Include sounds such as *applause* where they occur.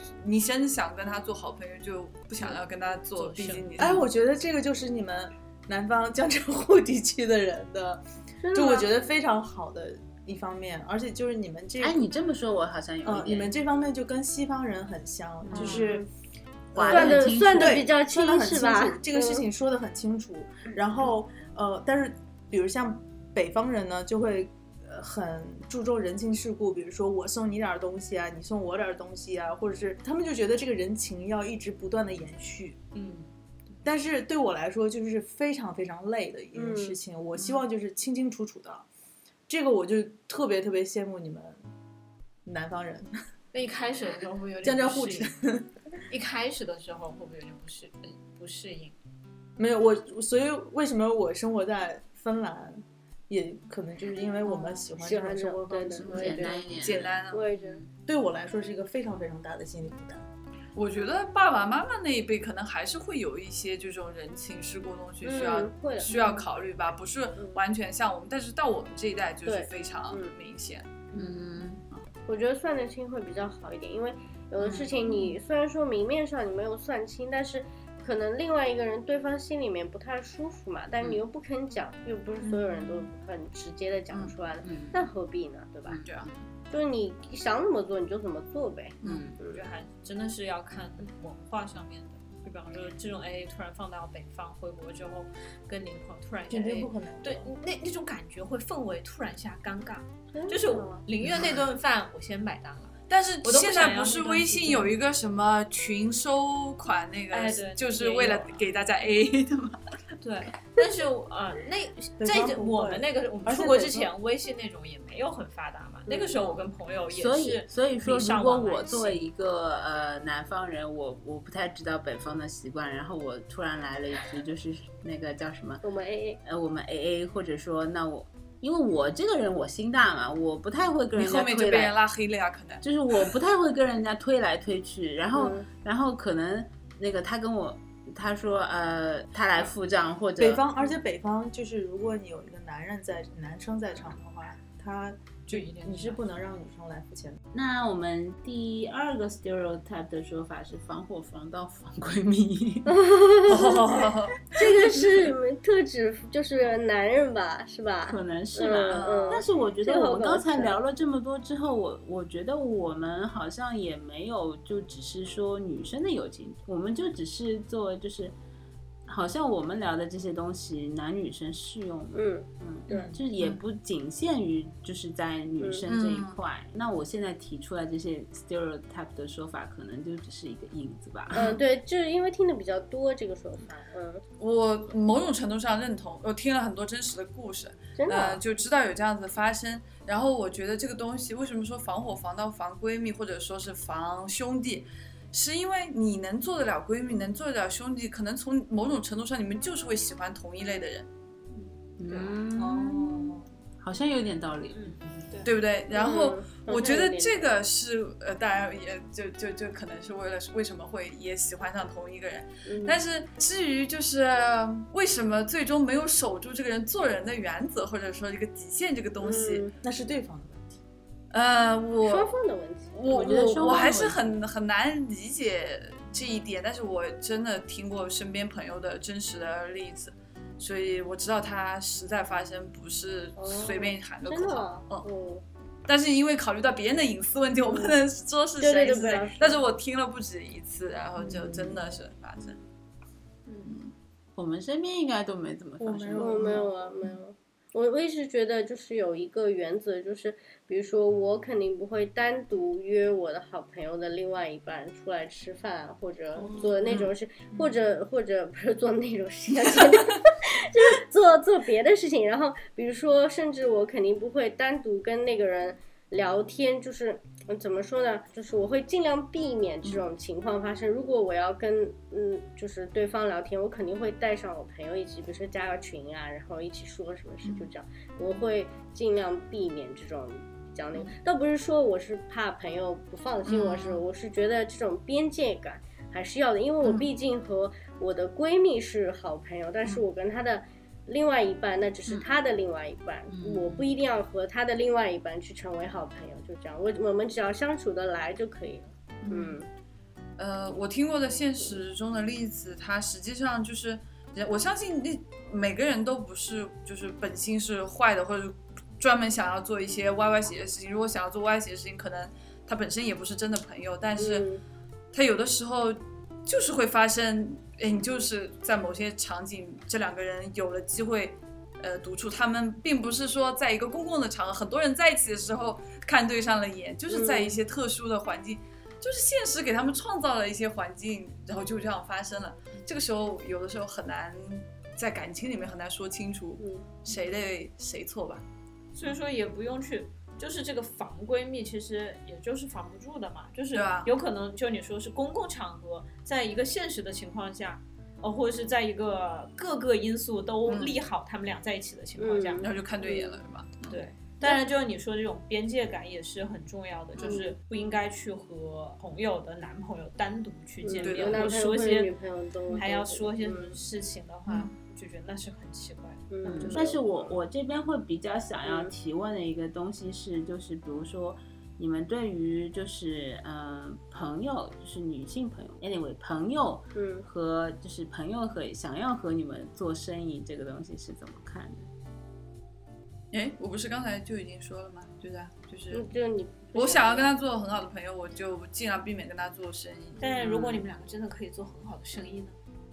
你真想跟他做好朋友，就不想要跟他做，做毕生竟你意哎，我觉得这个就是你们南方江浙沪地区的人的，真的就吗我觉得非常好的一方面，而且就是你们这，哎，你这么说，我好像有一嗯，点，你们这方面就跟西方人很像，就是划算得的很清楚算的对比较说清得很是清吧楚？，这个事情说的很清楚。嗯然后呃，但是比如像北方人呢，就会。呃很注重人情世故，比如说我送你点儿东西啊，你送我点儿东西啊，或者是他们就觉得这个人情要一直不断的延续。嗯，但是对我来说，就是非常非常累的一件嗯事情。我希望就是清清楚楚的，这个我就特别特别羡慕你们南方人。 *laughs* 那一开始的时候会不会有江点浙不沪适应， *laughs* 一开始的时候会不会有点不适呃不适应？没有我，所以为什么我生活在芬兰，也可能就是因为我们喜欢哦喜这欢种这生活种方对式的。，我也简觉单嗯得，一点，嗯简单啊。我也觉得，对我来说是一个非常非常大的心理负担。我觉得爸爸妈妈那一辈可能还是会有一些这种人情世故东西需要、嗯会的需要考虑吧，不是嗯完全像我们，但是到我们这一代就是对非常嗯明显。嗯我觉得算得清会比较好一点，因为有嗯的事情你虽然说明面上你没有算清，但是可能另外一个人对方心里面不太舒服嘛，嗯但你又不肯讲，又不是所有人都很直接的讲出来的，嗯那何必呢？对吧？对啊，就是你想怎么做你就怎么做呗。嗯我觉得还真的是要看文化上面的。就比方说，这种 AA 突然放到北方，回国之后跟灵魂突然间绝 AA 对不可能。对，那那种感觉会氛围突然一下尴尬，真的就是吗宁愿那顿饭我先买单了。但是我都不现想在要不那是段微时信间有一个什么群收款那个，哎对就是也为有了啊给大家 AA *laughs* 的嘛。对，但是呃，那北在方不会我们那个我而们且出国北之方前，微信那种也没有很发达嘛。那个时候我跟朋友也所以是，所以说，礼尚如果往来我作为型一个呃南方人，我我不太知道北方的习惯，然后我突然来了一句，就是那个叫什么，我们 *laughs* A A，呃，我们 A A，或者说那我，因为我这个人我心大嘛，我不太会跟你人后家面就推被人来，拉黑了呀，可能。 *laughs* *laughs* 就是我不太会跟人家推来推去，然后、嗯然后可能那个他跟我他说呃他来付账或者啊北方，而且北方就是，如果你有一个男人在，男生在场的话，他就一定你是是不能让女生来付钱的。那我们第二个 stereotype 的说法是防火防盗防闺蜜，这个是特指就是男人吧，是吧？可能是吧。嗯嗯，但是我觉得这个好我们刚才搞笑聊了这么多之后，我我觉得我们好像也没有就只是说女生的友情，我们就只是做就是，好像我们聊的这些东西男女生适用，嗯嗯，对就是也不仅限于就是在女生这一块。那我现在提出来这些 stereotype 的说法，可能就只是一个影子吧。嗯，对，就是因为听的比较多这个说法，嗯，我某种程度上认同，我听了很多真实的故事，真的呃，啊，就知道有这样子发生。然后我觉得这个东西为什么说防火、防盗、防闺蜜，或者说是防兄弟，是因为你能做得了闺蜜，能做得了兄弟，可能从某种程度上你们就是会喜欢同一类的人，哦嗯，好像有点道理。对不对？然后嗯我觉好像有得点这个是呃，大家也就就就可能是为了为什么会也喜欢上同一个人。嗯但是至于就是为什么最终没有守住这个人做人的原则，或者说这个底线这个东西，嗯那是对方的问题。呃，双我方的问题，我我觉得我双我方还有是很很难理解这一点，但是我真的听过身边朋友的真实的例子。所以我知道它实在发生，不是哦随便喊个真口的号。啊，嗯，嗯，但是因为考虑到别人的隐私问题，我不能说是对对谁对是不要谁说。嗯但是我听了不止一次，然后就真的是发生。我们身边应该都没怎么发我生没有过。我没有啊，没有。我我一直觉得就是有一个原则，就是比如说我肯定不会单独约我的好朋友的另外一半出来吃饭，或者哦做嗯那种事，或者或者不是做那种事情， *laughs* 就是做做别的事情。然后比如说，甚至我肯定不会单独跟那个人聊天，就是嗯怎么说呢？就是我会尽量避免这种情况发生。如果我要跟嗯，就是对方聊天，我肯定会带上我朋友一起，比如说加个群啊，然后一起说什么事，就这样。我会尽量避免这种比较那个。倒不是说我是怕朋友不放心我，是我是觉得这种边界感还是要的，因为我毕竟和我的闺蜜是好朋友，但是我跟她的。另外一半，那只是她的另外一半，我不一定要和她的另外一半去成为好朋友，就这样，我我们只要相处得来就可以了。嗯，呃，我听过的现实中的例子，它实际上就是，人我相信那每个人都不是就是本性是坏的，或者专门想要做一些歪歪斜斜的事情。如果想要做歪斜的事情，可能他本身也不是真的朋友，但是嗯他有的时候就是会发生，哎，你就是在某些场景，这两个人有了机会。呃，独处，他们并不是说在一个公共的场合，很多人在一起的时候看对上了眼，就是在一些特殊的环境，就是现实给他们创造了一些环境，然后就这样发生了。这个时候，有的时候很难在感情里面很难说清楚嗯谁对谁错吧。所以说也不用去，就是这个防闺蜜，其实也就是防不住的嘛，就是对啊有可能就你说是公共场合，在一个现实的情况下，哦，或者是在一个各个因素都嗯利好他们俩在一起的情况下，嗯然后就看对眼了，是吧？嗯对。当然，就是你说这种边界感也是很重要的，嗯就是不应该去和朋友的男朋友单独去见对面，的有或嗯男者朋友说或者女些朋友都还要说些什么嗯事情的话，就觉得那是很奇怪的。嗯，但是我我这边会比较想要提问的一个东西是，就是比如说，你们对于就是嗯、呃朋友，就是女性朋友，anyway 朋友嗯和就是朋友和想要和你们做生意这个东西是怎么看的？哎，我不是刚才就已经说了吗？对的，就是嗯，就你我想要跟他做很好的朋友，我就尽量避免跟他做生意，但是如果你们两个真的可以做很好的生意呢？